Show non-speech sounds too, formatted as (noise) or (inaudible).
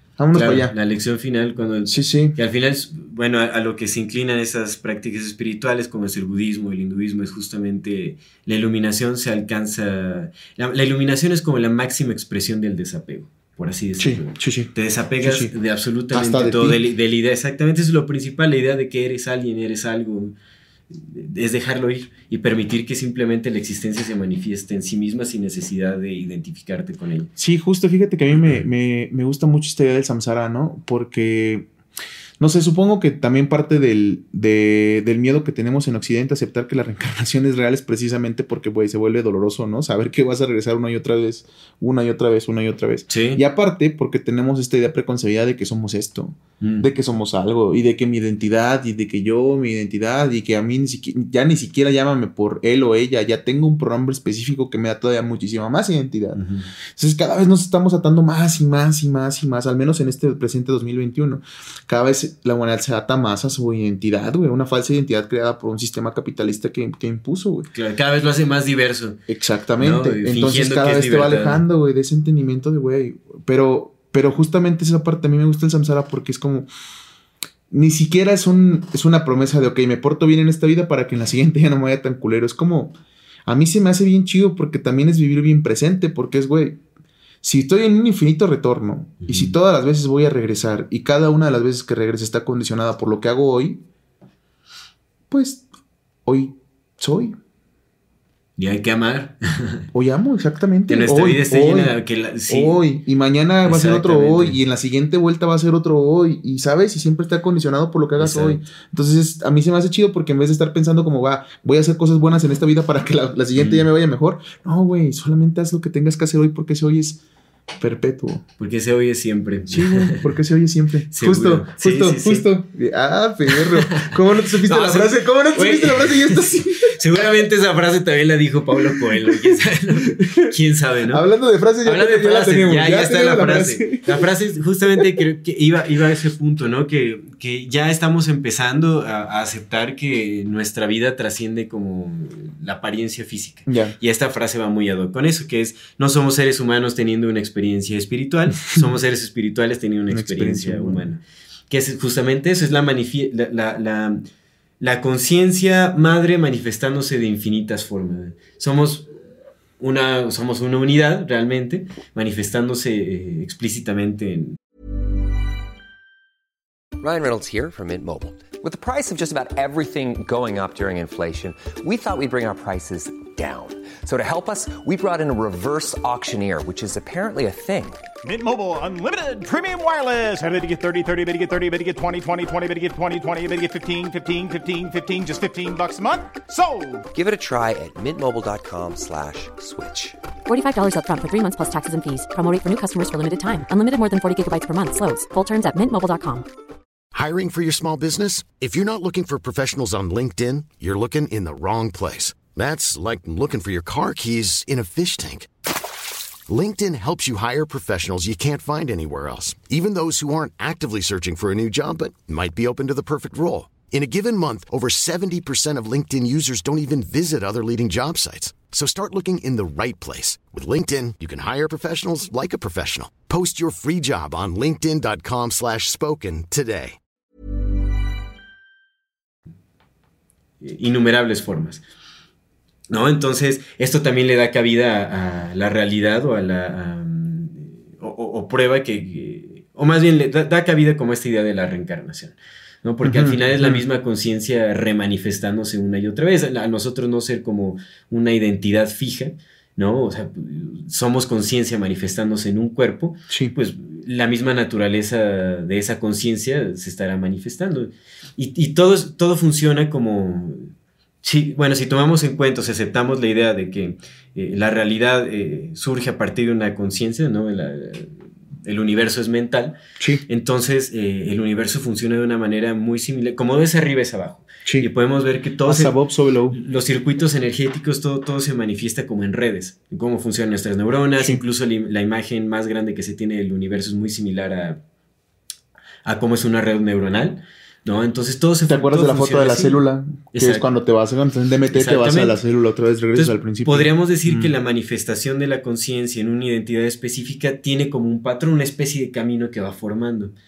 vámonos Claro, para allá. La lección final, cuando Sí, sí. Que al final, bueno, a, a lo que se inclinan esas prácticas espirituales, como es el budismo, el hinduismo, es justamente la iluminación se alcanza. La, la iluminación es como la máxima expresión del desapego, por así Sí, decirlo. sí, sí. Te desapegas Sí, sí. de absolutamente de todo, de, de la idea. Exactamente, eso es lo principal, la idea de que eres alguien, eres algo. Es dejarlo ir y permitir que simplemente la existencia se manifieste en sí misma sin necesidad de identificarte con ella. Sí, justo, fíjate que a mí me, me, me gusta mucho esta idea del samsara, ¿no? Porque, no sé, supongo que también parte del, de- del miedo que tenemos en Occidente a aceptar que la (laughs) reencarnación es real es precisamente porque, güey, se vuelve doloroso, ¿no? Saber que vas a regresar una y otra vez, una y otra vez, una y otra vez. Sí. Y aparte, porque tenemos esta idea preconcebida de que somos esto, Mm. de que somos algo, y de que mi identidad, y de que yo, mi identidad, y que a mí ni siquiera, ya ni siquiera llámame por él o ella, ya tengo un pronombre específico que me da todavía muchísima más identidad. Entonces cada vez nos estamos atando más y más y más y más, al menos en este presente 2021. Cada vez la humanidad se ata más a su identidad, güey, una falsa identidad creada por un sistema capitalista que, que impuso, güey. Claro, cada vez lo hace más diverso. Exactamente. No, Entonces cada vez te va alejando, güey, de ese entendimiento de, güey. Pero, pero justamente esa parte a mí me gusta el samsara porque es como... Ni siquiera es, un, es una promesa de, ok, me porto bien en esta vida para que en la siguiente (laughs) ya no me vaya tan culero. Es como... A mí se me hace bien chido porque también es vivir bien presente, porque es, güey, si estoy en un infinito retorno y si todas las veces voy a regresar y cada una de las veces que regrese está condicionada por lo que hago hoy, pues hoy soy. Y hay que amar. Hoy amo, exactamente. (laughs) Que nuestra hoy, vida esté hoy, llena de que la- sí. hoy. Y mañana va a ser otro hoy. Y en la siguiente vuelta va a ser otro hoy. Y sabes, y siempre está condicionado por lo que hagas Exacto. hoy. Entonces, a mí se me hace chido porque en vez de estar pensando como va, voy a hacer cosas buenas en esta vida para que la, la siguiente Mm. ya me vaya mejor. No, güey, solamente haz lo que tengas que hacer hoy porque ese hoy es perpetuo. Porque se oye siempre. Sí, porque se oye siempre. (laughs) Seguro. Justo, Sí, justo, sí, sí. justo. Ah, perro. ¿Cómo no te supiste (laughs) No, la sí. frase? ¿Cómo no te supiste la frase? Y esto sí. (laughs) Seguramente esa frase también la dijo Pablo Coelho. ¿Quién sabe, no? ¿Quién sabe, no? Hablando de frases, ya, Hablando de ya la frases, tenemos. ya, ya está tenemos la frase. La frase justamente creo que iba, iba a ese punto, ¿no? Que, que ya estamos empezando a, a aceptar que nuestra vida trasciende como la apariencia física. Ya. Y esta frase va muy ad hoc con eso, que es, no somos seres humanos teniendo una experiencia espiritual, (laughs) somos seres espirituales teniendo una, Una experiencia, experiencia humana. humana. Que es justamente eso, es la, la, la, la- la conciencia madre manifestándose de infinitas formas. Somos una, somos una unidad realmente, manifestándose eh, explícitamente en, Ryan Reynolds here from Mint Mobile. With the price of just about everything going up during inflation, we thought we'd bring our prices down. So to help us, we brought in a reverse auctioneer, which is apparently a thing. Mint Mobile unlimited premium wireless. Ready to get 30, 30, bit to get 30, bit to get 20, 20, 20, bit to get 20, 20, bit to get 15, 15, 15, 15 just 15 bucks a month. So, Give it a try at mintmobile.com slash switch. $45 upfront for three months plus taxes and fees. Promo for new customers for limited time. Unlimited more than 40 gigabytes per month. Slows. Full terms at mintmobile.com. Hiring for your small business? If you're not looking for professionals on LinkedIn, you're looking in the wrong place. That's like looking for your car keys in a fish tank. LinkedIn helps you hire professionals you can't find anywhere else, even those who aren't actively searching for a new job but might be open to the perfect role. In a given month, over 70% of LinkedIn users don't even visit other leading job sites. So start looking in the right place. With LinkedIn, you can hire professionals like a professional. Post your free job on linkedin.com slash spoken today. Innumerables formas. ¿No? Entonces, esto también le da cabida a, a la realidad o a la... A, o, o, prueba que, que... O más bien, le da, da cabida como esta idea de la reencarnación. ¿no? Porque uh -huh, al final es la misma conciencia remanifestándose una y otra vez. A nosotros no ser como una identidad fija, ¿no? O sea, somos conciencia manifestándose en un cuerpo, sí. pues la misma naturaleza de esa conciencia se estará manifestando. Y, y todo, todo funciona como... Sí, bueno, si tomamos en cuenta, si aceptamos la idea de que eh, la realidad eh, surge a partir de una conciencia, ¿no? La, el universo es mental, sí. entonces eh, el universo funciona de una manera muy similar, como ese arriba es abajo. Sí. Y podemos ver que todos so los circuitos energéticos, todo, todo se manifiesta como en redes, cómo funcionan nuestras neuronas, sí. incluso la, la, imagen más grande que se tiene del universo es muy similar a, a cómo es una red neuronal. ¿No? Entonces todo se ¿Te acuerdas de la foto de la así? célula? Que Exacto. es cuando te vas, en DMT te vas a la célula otra vez, regresas Entonces, al principio. Podríamos decir Mm. que la manifestación de la conciencia en una identidad específica tiene como un patrón, una especie de camino que va formando.